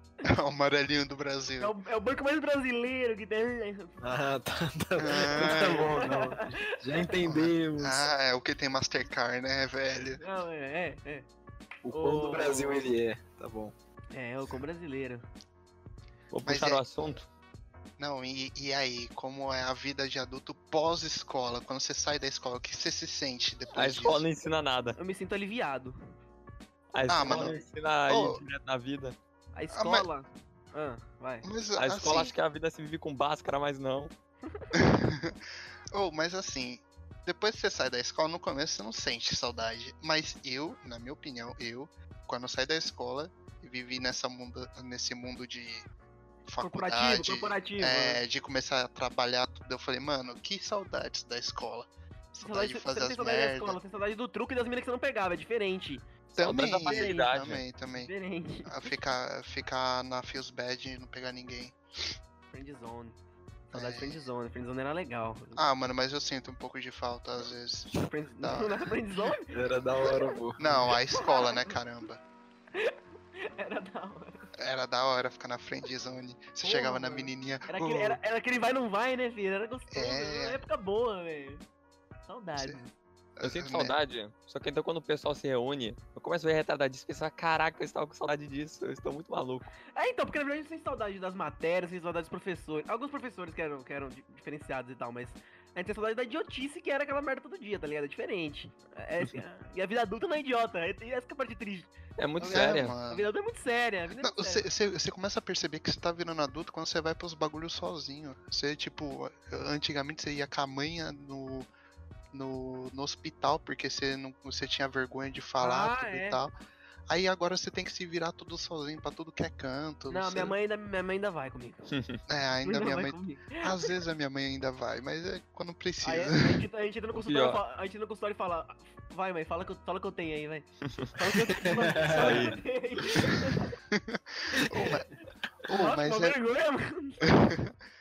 É o amarelinho do Brasil. É o, é o banco mais brasileiro que tem. Ah, tá, tá, tá Ah, bom, não. Já entendemos. ah, é o que tem Mastercard, né, velho? Não, é, é, é. o pão ô. do Brasil ele é. Tá bom. É, eu com brasileiro. Vou Mas puxar é- o assunto. Não, e, e aí, como é a vida de adulto pós-escola? Quando você sai da escola, o que você se sente depois A escola disso? não ensina nada. Eu me sinto aliviado. Ah, A escola mano. não ensina a Ô. ir direto na vida. A escola. Ah, vai. Mas, A escola assim, acha que a vida se vive com báscara, mas não. oh, mas assim, depois que você sai da escola, no começo você não sente saudade. Mas eu, na minha opinião, eu, quando eu saí da escola e vivi nessa mundo, nesse mundo de Corporativo, faculdade, corporativo. né? é, de começar a trabalhar tudo, eu falei, mano, que saudades da escola. Saudade de Você fazer tem as saudade da escola, merda. você tem saudade do truque e das meninas que você não pegava, é diferente. Saudade Também, da facilidade. também, também. Diferente. A ficar, ficar na Feels Bad e não pegar ninguém. Friend zone. Saudade É. de friend zone. Friend zone era legal. Ah, mano, mas eu sinto um pouco de falta às vezes. Friend... tá. Não era friend zone? Era da hora, pô. Não, a escola, né, caramba. Era da hora. Era da hora ficar na friendzone. Você Porra, chegava na mano. menininha. Era aquele, "Oh, era, era aquele vai não vai, né, filho? Era gostoso, É. era uma época boa, velho. Saudade. Eu sinto né?" saudade, só que então quando o pessoal se reúne, eu começo a ver retardadíssimo e pensar, "Ah, caraca, eu estava com saudade disso, eu estou muito maluco. É, então, porque na verdade a gente tem saudade das matérias, tem saudade dos professores. Alguns professores que eram, que eram di- diferenciados e tal, mas a gente tem saudade da idiotice que era aquela merda todo dia, tá ligado? É diferente. É, é- e a vida adulta não é idiota, é, essa que é a parte triste. É muito É, sério. A mano. vida adulta é muito séria, a vida é Não, muito séria. você- Você você começa a perceber que você tá virando adulto quando você vai pros bagulhos sozinho. Você, tipo, antigamente você ia com a mãe né, no, no, no hospital porque você, não, você tinha vergonha de falar Ah, tudo é. e tal. Aí agora você tem que se virar tudo sozinho pra tudo que é canto. Não, você- minha mãe, ainda, minha mãe ainda vai comigo. É, ainda minha vai mãe. comigo. Às vezes a minha mãe ainda vai, mas é quando precisa. Aí, a, gente, a gente entra no consultório, e pior. fala- a gente entra no consultório e fala, vai mãe, fala que eu, fala que eu tenho aí, vai. Fala que eu tenho. Fala que eu tenho. Ô, mas- ô, Nossa, mas uma é, vergonha, mano.